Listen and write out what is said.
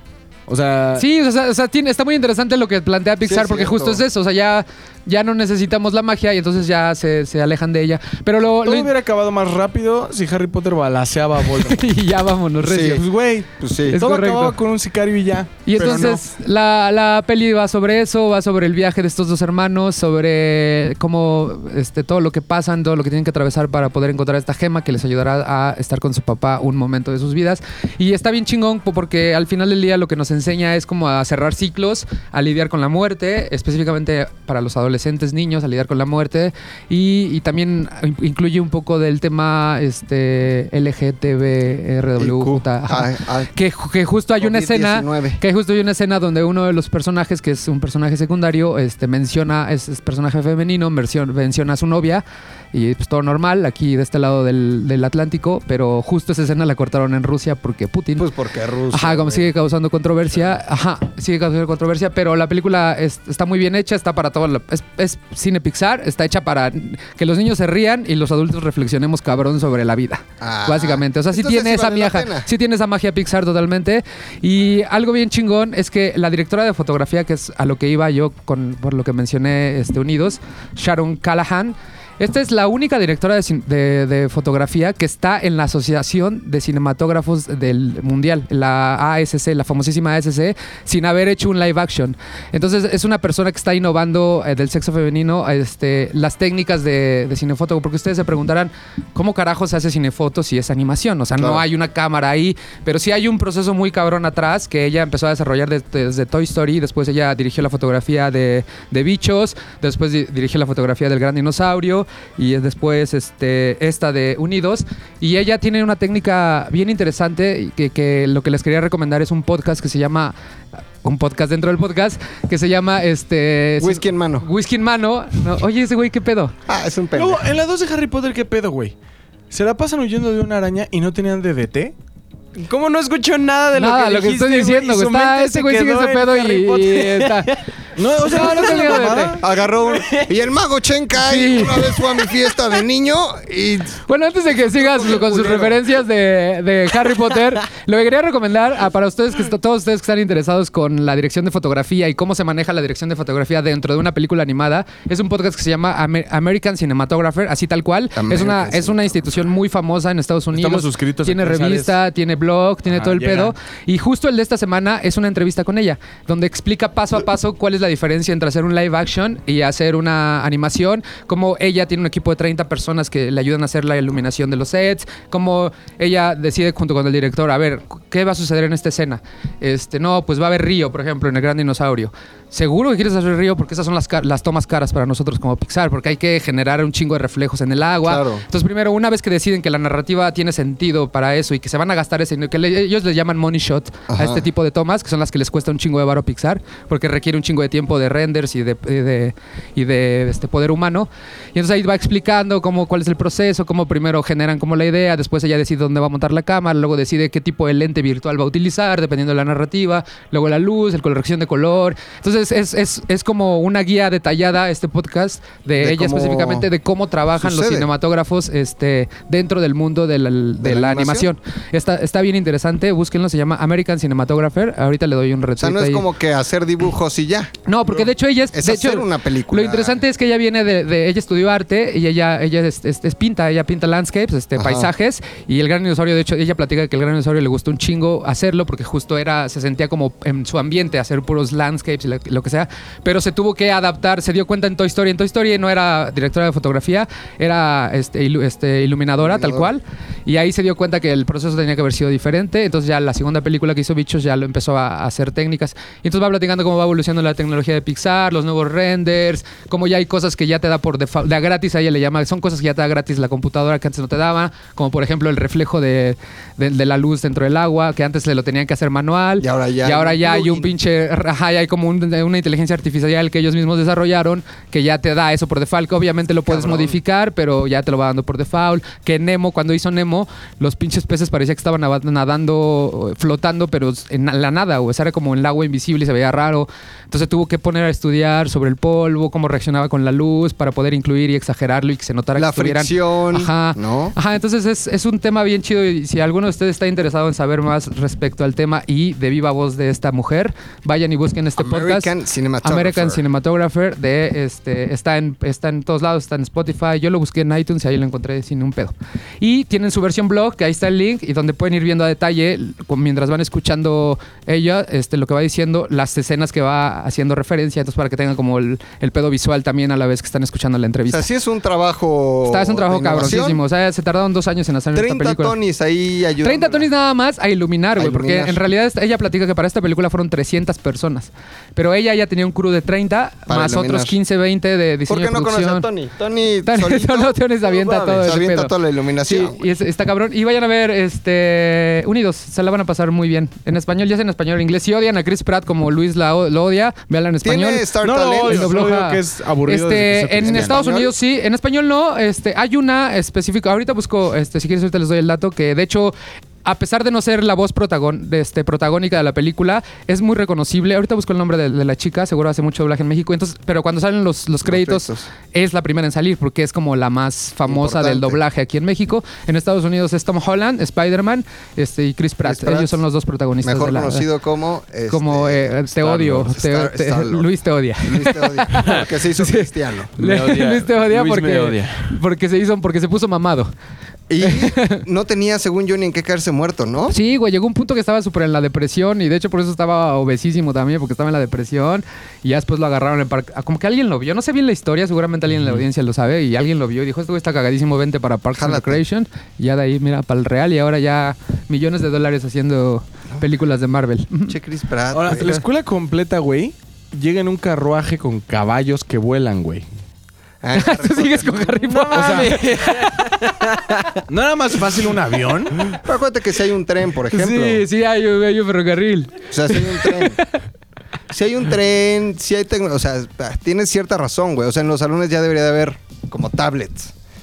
O sea, Sí, o sea, o sea, tiene- está muy interesante lo que plantea Pixar Ah. es porque cierto. justo es eso, o sea, ya, ya no necesitamos la magia y entonces ya se, se alejan de ella. Pero lo... todo lo- hubiera acabado más rápido si Harry Potter balaseaba a Voldemort. y ya vámonos, Sí. recio. Pues, güey, Pues sí. Es todo correcto. acababa con un sicario y ya. Y Pero entonces la, la peli va sobre eso, va sobre el viaje de estos dos hermanos, sobre cómo este, todo lo que pasan, todo lo que tienen que atravesar para poder encontrar esta gema que les ayudará a estar con su papá un momento de sus vidas. Y está bien chingón po- porque al final del día lo que nos enseña es como a cerrar ciclos, a lidiar con la muerte, específicamente para los adolescentes, niños, a lidiar con la muerte. Y, y también in- incluye un poco del tema este, LGTBRW. Ah, ah, Que, ju- que justo hay una escena 19. que justo hay una escena donde uno de los personajes, que es un personaje secundario, este, menciona, es, es personaje femenino, mencio- menciona a su novia, y pues todo normal aquí de este lado del, del Atlántico, pero justo esa escena la cortaron en Rusia porque Putin. Pues porque ruso. Ajá, como güey. sigue causando controversia. Ajá, sigue causando controversia, pero la película es- está muy bien hecha, está para todo. lo- es, es cine Pixar, está hecha para que los niños se rían y los adultos reflexionemos cabrón sobre la vida. Ah. Básicamente. O sea, sí Entonces tiene sí esa vale la magia. pena. Sí tiene esa magia Pixar totalmente. Y algo bien chingón es que la directora de fotografía, que es a lo que iba yo con, por lo que mencioné este, Unidos, Sharon Callahan. Esta es la única directora de, cin- de- de fotografía que está en la Asociación de Cinematógrafos del Mundial, la ASC, la famosísima ASC, sin haber hecho un live action. Entonces es una persona que está innovando eh, del sexo femenino este, las técnicas de, de cinefoto, porque ustedes se preguntarán, ¿cómo carajo se hace cinefoto si es animación? O sea, no Claro. hay una cámara ahí, pero sí hay un proceso muy cabrón atrás que ella empezó a desarrollar de- desde Toy Story, después ella dirigió la fotografía de, de bichos, después di- dirigió la fotografía del gran dinosaurio y eh, después este, esta de Unidos. Y ella tiene una técnica bien interesante y que, que lo que les quería recomendar es un podcast que se llama... Un podcast dentro del podcast que se llama este... Whisky en mano. Whisky en mano. No, oye, ese güey, ¿qué pedo? Ah, es un no. pendejo. Luego, en las dos de Harry Potter, ¿qué pedo, güey? ¿Se la pasan huyendo de una araña y no tenían DDT? ¿Cómo no escuchó nada de Nada, lo que, dijiste, estoy diciendo, Y güey. su Está, mente ese se güey sigue quedó ese en pedo Harry y, y Potter. está. No, o sea, No, ¿esa no es tenía la DDT. mamada? Agarró un... Y el mago Chenka Sí. una vez fue a mi fiesta de niño y... Bueno, antes de que sigas con sus referencias de, de Harry Potter, lo que quería recomendar a- para ustedes que est- todos ustedes que están interesados con la dirección de fotografía y cómo se maneja la dirección de fotografía dentro de una película animada, es un podcast que se llama Amer- American Cinematographer, así tal cual. es American una es una institución muy famosa en Estados Unidos. Estamos suscritos a Tiene Empresarios. revista, tiene blog, tiene Ajá, todo el llega. pedo. Y justo el de esta semana es una entrevista con ella, donde explica paso a paso cuál es la diferencia entre hacer un live action y hacer una animación, cómo ella tiene un equipo de 30 personas que le ayudan a hacer la iluminación de los sets, cómo ella decide junto con el director, a ver, ¿qué va a suceder en esta escena? Este, no, pues va a haber río, por ejemplo, en el Gran Dinosaurio. Seguro que quieres hacer río porque esas son las, ca- las tomas caras para nosotros como Pixar, porque hay que generar un chingo de reflejos en el agua. Claro. Entonces, primero, una vez que deciden que la narrativa tiene sentido para eso y que se van a gastar ese, que le- ellos le llaman money shot Ajá. a este tipo de tomas, que son las que les cuesta un chingo de varo Pixar, porque requiere un chingo de tiempo de renders y de, y de, y de, este poder humano. Y entonces ahí va explicando cómo, cuál es el proceso, cómo primero generan como la idea, después ella decide dónde va a montar la cámara, luego decide qué tipo de lente virtual va a utilizar, dependiendo de la narrativa, luego la luz, el corrección de color. Entonces es, es, es como una guía detallada este podcast de, De ella cómo específicamente de cómo trabajan los sucede. cinematógrafos este, dentro del mundo de la, de ¿De la la animación. animación? Está, está bien interesante, búsquenlo, se llama American Cinematographer. Ahorita le doy un retweet O sea, no es ahí. como que hacer dibujos y ya. No, porque de hecho ella es, Es de hacer hecho, una película. Lo interesante es que ella viene de, de- ella estudió arte y ella ella es, es- es pinta, ella pinta landscapes, este Ajá. paisajes y el gran dinosaurio de hecho ella platica que el gran dinosaurio le gustó un chingo hacerlo porque justo era se sentía como en su ambiente hacer puros landscapes y lo, lo que sea, pero se tuvo que adaptar, se dio cuenta en Toy Story, en Toy Story no era directora de fotografía, era este, ilu- este, iluminadora tal cual Iluminadora. y ahí se dio cuenta que el proceso tenía que haber sido diferente. Entonces ya la segunda película que hizo Bichos ya lo empezó a a hacer técnicas. Y entonces va platicando cómo va evolucionando la tecnología de Pixar, los nuevos renders, cómo ya hay cosas que ya te da por default, da gratis, a ella le llama, son cosas que ya te da gratis la computadora que antes no te daba, como por ejemplo el reflejo de, de- de la luz dentro del agua, que antes se lo tenían que hacer manual. Y ahora ya Y ahora hay un ya hay un plugin. pinche, ajá, ya hay como un- una inteligencia artificial que ellos mismos desarrollaron que ya te da eso por default, que obviamente lo puedes Cabrón. modificar identificar, pero ya te lo va dando por default. Que Nemo, cuando hizo Nemo, los pinches peces parecía que estaban nava- nadando, eh, flotando, pero en la nada, o sea, era como en el agua invisible y se veía raro. Entonces tuvo que poner a estudiar sobre el polvo, cómo reaccionaba con la luz, para poder incluir y exagerarlo y que se notara La que estuvieran- fricción, Ajá. ¿no? Ajá, entonces es, es un tema bien chido y si alguno de ustedes está interesado en saber más respecto al tema y de viva voz de esta mujer, vayan y busquen este podcast. American Cinematographer. American Cinematographer de este está en está en todos lados, está en Spotify. Yo lo busqué en iTunes y ahí lo encontré sin un pedo. Y tienen su versión blog, que ahí está el link y donde pueden ir viendo a detalle l- con- mientras van escuchando ella este lo que va diciendo, las escenas que va haciendo referencia, entonces para que tengan como el, el pedo visual también a la vez que están escuchando la O entrevista. sea, sí es un trabajo. Está, es un trabajo de innovación. cabrosísimo. O sea, se tardaron dos años en hacer esta 30 película. tonis ahí ayudando. 30 Tonys nada más a iluminar, A güey, porque iluminar. en realidad esta- ella platica que para esta película fueron 300 personas, pero ella ya tenía un crew de 30 Para más iluminar. otros 15, 20 de diseño ¿Por qué de no conoces a producción. Tony? Tony. Tony- solito solo Tony se avienta No todo mames, ese Se avienta pedo. toda la iluminación. Sí, y es- está cabrón. Y vayan a ver este Unidos, se la van a pasar muy bien. En español, ya es en español, en inglés. Si odian a Chris Pratt como Luis la o- lo odia, véanla en español. Tiene Star No lo Talent. odio, lo solo bloja. digo que es aburrido. desde que se Este, en principio. presenta. Estados ¿En español? Unidos sí, en español no. Este, hay una específica. Ahorita busco, este, si quieres ahorita les doy el dato que de hecho. A pesar de no ser la voz protagon, de este, protagónica de la película, es muy reconocible. Ahorita busco el nombre de, de la chica, seguro hace mucho doblaje en México. Entonces, pero cuando salen los, los créditos, créditos. es la primera en salir porque es como la más famosa del Importante. doblaje aquí en México. En Estados Unidos es Tom Holland, Spider-Man este, y Chris Pratt. Pratt, Ellos son los dos protagonistas. Mejor de la, conocido como. este, como eh, Te Star-Lord. odio. te- Star- te- Star-Lord. Luis te odia. Luis te odia, que se hizo cristiano. Me odia. Luis te este odia Luis porque, me odia. porque se hizo, porque se puso mamado. Y no tenía, según yo, ni en qué caerse muerto, ¿no? Sí, güey, llegó un punto que estaba súper en la depresión y de hecho por eso estaba obesísimo también, porque estaba en la depresión y ya después lo agarraron en Park. ah, Como que alguien lo vio, no sé bien la historia, seguramente alguien en la audiencia lo sabe y alguien lo vio y dijo, este güey está cagadísimo, vente para Parks and Jálate. Recreation. Y ya de ahí, mira, para el Real y ahora ya millones de dólares haciendo películas de Marvel. Che, Chris Pratt. Ahora, güey. la escuela completa, güey, llega en un carruaje con caballos que vuelan, güey. Ah, Tú sigues con Harry Potter. O sea, ¿no era más fácil un avión? pero acuérdate que si hay un tren, por ejemplo. sí, sí, hay, un- hay un ferrocarril. O sea, si hay un tren. Si hay un tren, si hay tecnología. O sea, ah, tienes cierta razón, güey. O sea, en los salones ya debería de haber como tablets,